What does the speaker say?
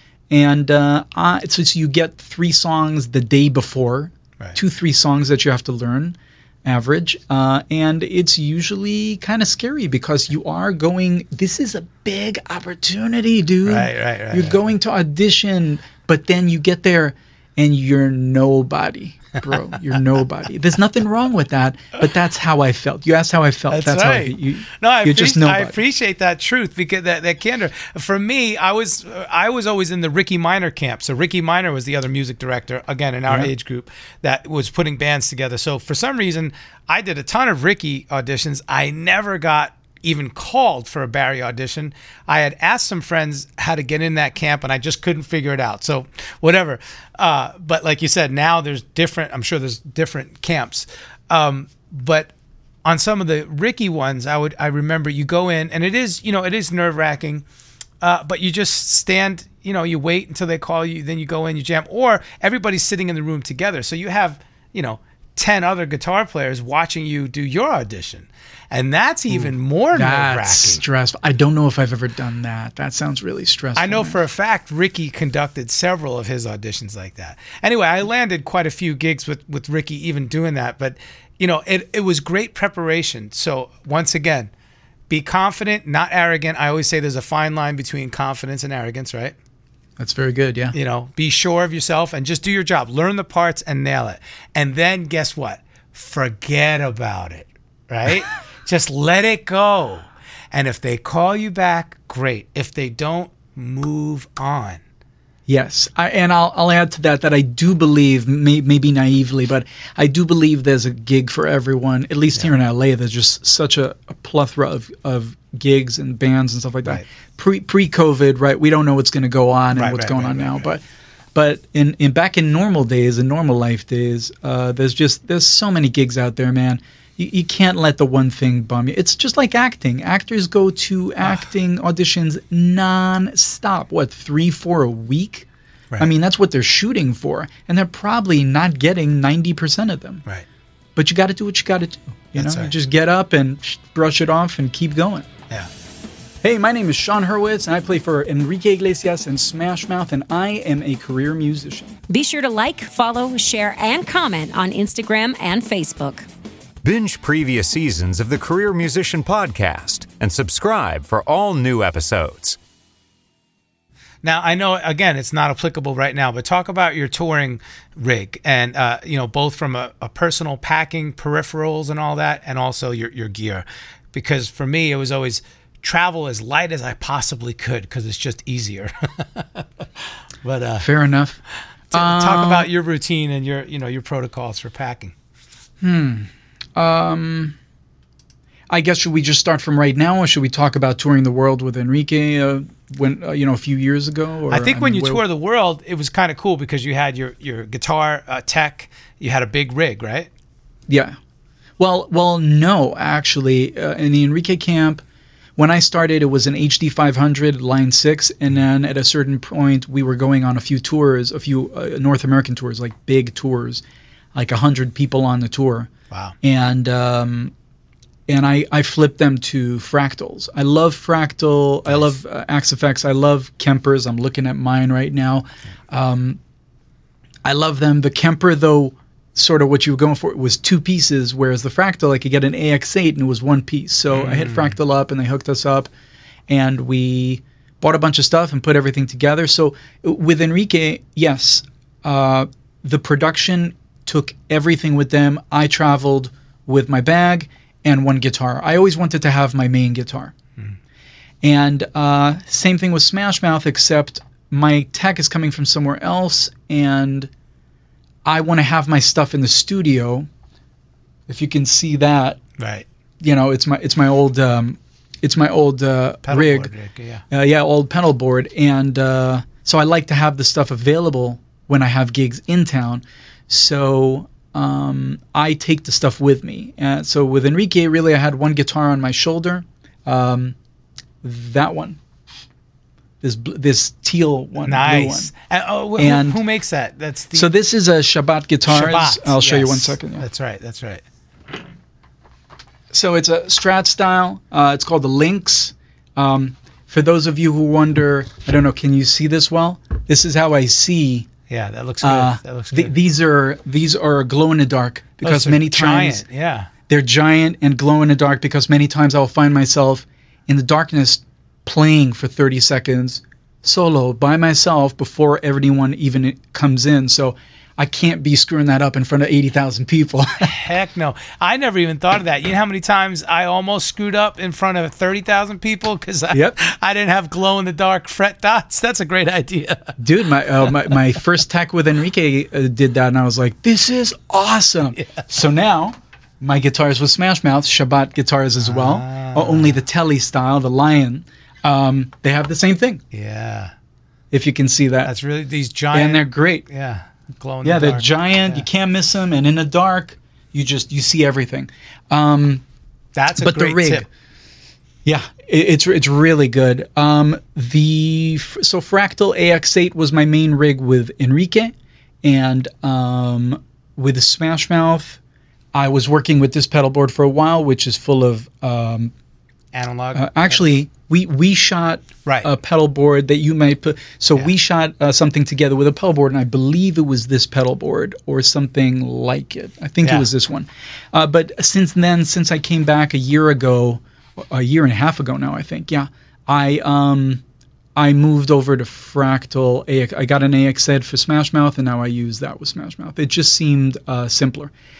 And uh, uh, so, so you get three songs the day before, Right. two, three songs that you have to learn average. Uh, and it's usually kind of scary because you are going, this is a big opportunity, dude. Right, right, right, You're right. going to audition, but then you get there and you're nobody. Bro, you're nobody. There's nothing wrong with that, but that's how I felt. You asked how I felt. That's, how I, you, no, I, you're appreci- just I appreciate that truth because that, that candor. For me, I was I was always in the Ricky Minor camp. So Ricky Minor was the other music director again in our Yeah. age group that was putting bands together. So for some reason, I did a ton of Ricky auditions. I never got even called for a Barry audition. I had asked some friends how to get in that camp and I just couldn't figure it out. So whatever. Uh, but like you said, now there's different, I'm sure there's different camps. Um, but on some of the Ricky ones, I would, I remember you go in and it is, you know, it is nerve wracking. Uh, but you just stand, you know, you wait until they call you, then you go in, you jam, or everybody's sitting in the room together. So you have, you know, 10 other guitar players watching you do your audition. And that's even more nerve That's stressful. I don't know if I've ever done that. That sounds really stressful. I know man. for a fact Ricky conducted several of his auditions like that. Anyway, I landed quite a few gigs with, with Ricky even doing that, but you know, it, it was great preparation. So once again, be confident, not arrogant. I always say there's a fine line between confidence and arrogance, right? That's very good. Yeah. You know, be sure of yourself and just do your job. Learn the parts and nail it. And then guess what? Forget about it, right? just let it go. And if they call you back, great. If they don't, move on. Yes, I, and I'll I'll add to that that I do believe, may, maybe naively, but I do believe there's a gig for everyone. At least here in LA, there's just such a, a plethora of, of gigs and bands and stuff like that. Right. Pre pre COVID, right? We don't know what's going to go on and Right, what's right, going on now, but but in, in back in normal days, in normal life days, uh, there's just there's so many gigs out there, man. You, you can't let the one thing bum you. It's just like acting. Actors go to acting auditions non-stop. What three, four a week? Right. I mean, that's what they're shooting for, and they're probably not getting ninety percent of them. Right. But you got to do what you got to do. You That's know, right. you just get up and sh- brush it off and keep going. Yeah. Hey, my name is Sean Hurwitz, and I play for Enrique Iglesias and Smash Mouth, and I am a career musician. Be sure to like, follow, share, and comment on Instagram and Facebook. Binge previous seasons of the Career Musician Podcast and subscribe for all new episodes. Now I know again it's not applicable right now, but talk about your touring rig and uh, you know both from a, a personal packing peripherals and all that, and also your your gear, because for me it was always travel as light as I possibly could because it's just easier. but uh, Fair enough. t- talk about your routine and your you know your protocols for packing. I guess should we just start from right now, or should we talk about touring the world with Enrique uh, when uh, you know a few years ago? Or, I think when mean, you where- tour the world, it was kind of cool because you had your your guitar uh, tech, you had a big rig, right? Yeah. Well, well, no, actually, uh, in the Enrique camp, when I started, it was an HD 500 Line Six, and then at a certain point, we were going on a few tours, a few uh, North American tours, like big tours, like a hundred people on the tour. Wow. And um, and I I flipped them to fractals. I love fractal. I love uh, Axe FX. I love Kempers. I'm looking at mine right now. Um, I love them. The Kemper, though, sort of what you were going for, was two pieces, whereas the Fractal, I could get an AX8 and it was one piece. So I hit Fractal up and they hooked us up and we bought a bunch of stuff and put everything together. So uh, with Enrique, yes, uh, the production took everything with them. I traveled with my bag and one guitar. I always wanted to have my main guitar. And uh, same thing with Smash Mouth, except my tech is coming from somewhere else, and I want to have my stuff in the studio. If you can see that, Right. you know, it's my it's my old um, it's my old uh, rig, board rig, yeah. uh, yeah, old pedal board, and uh, so I like to have the stuff available when I have gigs in town. So um, I take the stuff with me. And so with Enrique, really, I had one guitar on my shoulder, um, that one, this bl- this teal one, blue one. Nice. And, oh, wh- And- who, makes that? That's the So this is a Shabat guitar. Shabat. I'll show you one second. yeah. That's right. That's right. So it's a Strat style. Uh, it's called the Lynx. Um, for those of you who wonder, I don't know, can you see this well? This is how I see. Yeah, that looks good. Uh, that looks th- these are these are glow in the dark because many times giant, yeah. they're giant and glow in the dark because many times I'll find myself in the darkness playing for 30 seconds solo by myself before everyone even comes in. So I can't be screwing that up in front of 80,000 people. Heck no. I never even thought of that. You know how many times I almost screwed up in front of 30,000 people because I, Yep. I didn't have glow in the dark fret dots? That's a great idea. Dude, my, uh, my my first tech with Enrique uh, did that, and I was like, "This is awesome." So now, my guitars with Smash Mouth, Shabat guitars as well, Ah. only the Telly style, the Lion. Um, they have the same thing. Yeah. If you can see that, That's really these giant. and they're great. yeah. Glow in Yeah, the they're dark. giant. You can't miss them, and in the dark, you just you see everything. Um, That's a but the rig, tip. yeah, it, it's it's really good. Um, the so Fractal AX8 was my main rig with Enrique, and um, with the Smash Mouth, I was working with this pedal board for a while, which is full of um, Analog. uh, actually, we we shot Right. a pedal board that you might put. So we shot uh, something together with a pedal board, and I believe it was this pedal board or something like it. I think Yeah. it was this one. Uh, but since then, since I came back a year ago, a year and a half ago now, I think. Yeah, I um. I moved over to Fractal. I got an AX head for Smash Mouth, and now I use that with Smash Mouth. It just seemed uh, simpler.